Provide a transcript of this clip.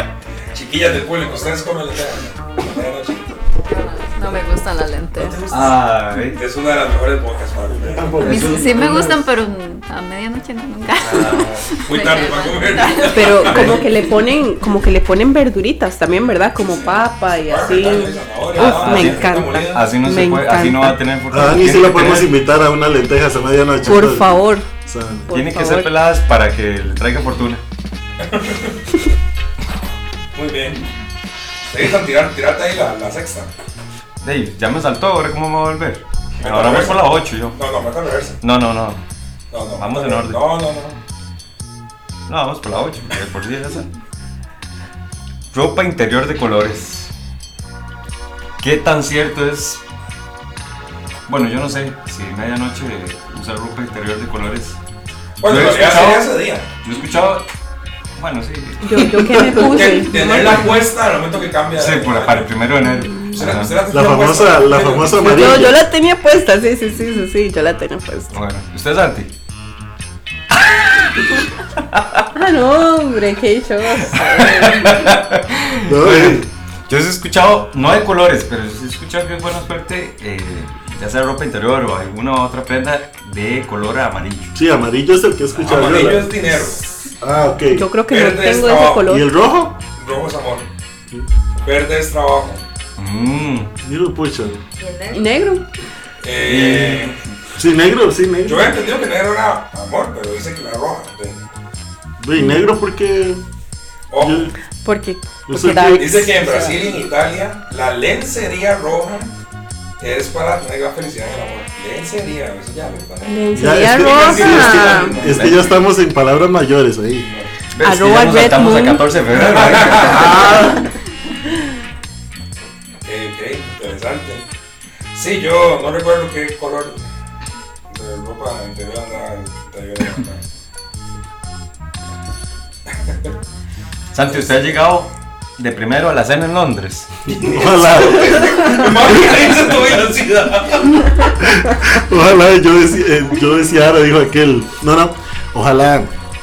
Chiquillas del público, ¿ustedes comen lentejas? a medianoche? No me gustan las ¿No te lentejas. gusta? Ah, ¿ves? Es una de las mejores bocas para comer. Tampoco. Mis- Sí me gustan, pero a medianoche no, nunca. Ah, Muy Me tarde cae para mal. comer. Pero como que le ponen, como que le ponen verduritas también, ¿verdad? Como papa y así. Zanahoria, me zanahoria encanta. molida. Así no se Me puede, así no va a tener A Dani Ah, sí Tiene la que podemos tener- invitar a unas lentejas a medianoche. Por entonces. favor. O sea, por Tiene que favor. ser peladas para que le traiga fortuna. Muy bien. Dejan tirar, tirarte ahí la, la sexta. Ey, ya me saltó, ahora cómo me va a volver. Me Ahora voy parece. por la 8 yo. No, no, mata reversa. No, no, no. No, no. Vamos mata en reversa. orden. No, no, no. No, vamos por la 8, por 10 esa. Ropa interior de colores. ¿Qué tan cierto es? Bueno, yo no sé si medianoche usar ropa interior de colores. Bueno, Yo he en realidad sería escuchado- ese día. Yo he escuchado. Bueno, sí. Yo, yo que me Que puse. tener la cuesta al momento que cambia. Sí, por, para el primero de enero. ¿Será, Ajá. será La famosa, la famosa amarilla. Yo, yo la tenía puesta, sí, sí, sí, sí, sí, yo la tenía puesta. Bueno, ¿usted es anti? Ah, no, hombre, qué show. No, eh, Yo sí he escuchado, no de colores, pero sí he escuchado que es buena suerte, eh, ya sea ropa interior o alguna otra prenda de color amarillo. Sí, amarillo es el que he escuchado yo, Amarillo la- es dinero, Ah, ok. Yo creo que no Verde tengo estaba- ese ¿Y color. el rojo? rojo es amor, verde es trabajo. Mm. Yo, pucha. ¿Y negro? Eh, Sí, negro, sí, negro. yo he entendido que negro era amor, pero dice que la roja. entonces, Güey, negro porque. ojo. yo- Porque, sé porque que- da- Dice que en Brasil y en Italia la lencería roja es para tener la felicidad en el amor. Lencería, eso ya me parece. ya, lencería es que- es que- roja. es que- es que ya estamos en palabras mayores ahí. ¿Ves? Arroba Ya nos Red saltamos a Moon. 14 de febrero. ¿eh? arte. Eh, Sí, yo no recuerdo qué color de ropa interior andaba el taller de Batman. Santi, usted ha llegado de primero a la cena en Londres. Ojalá, Madre, esa es tu velocidad. ojalá, yo decía, eh, yo decía ahora, dijo aquel. No, no, ojalá,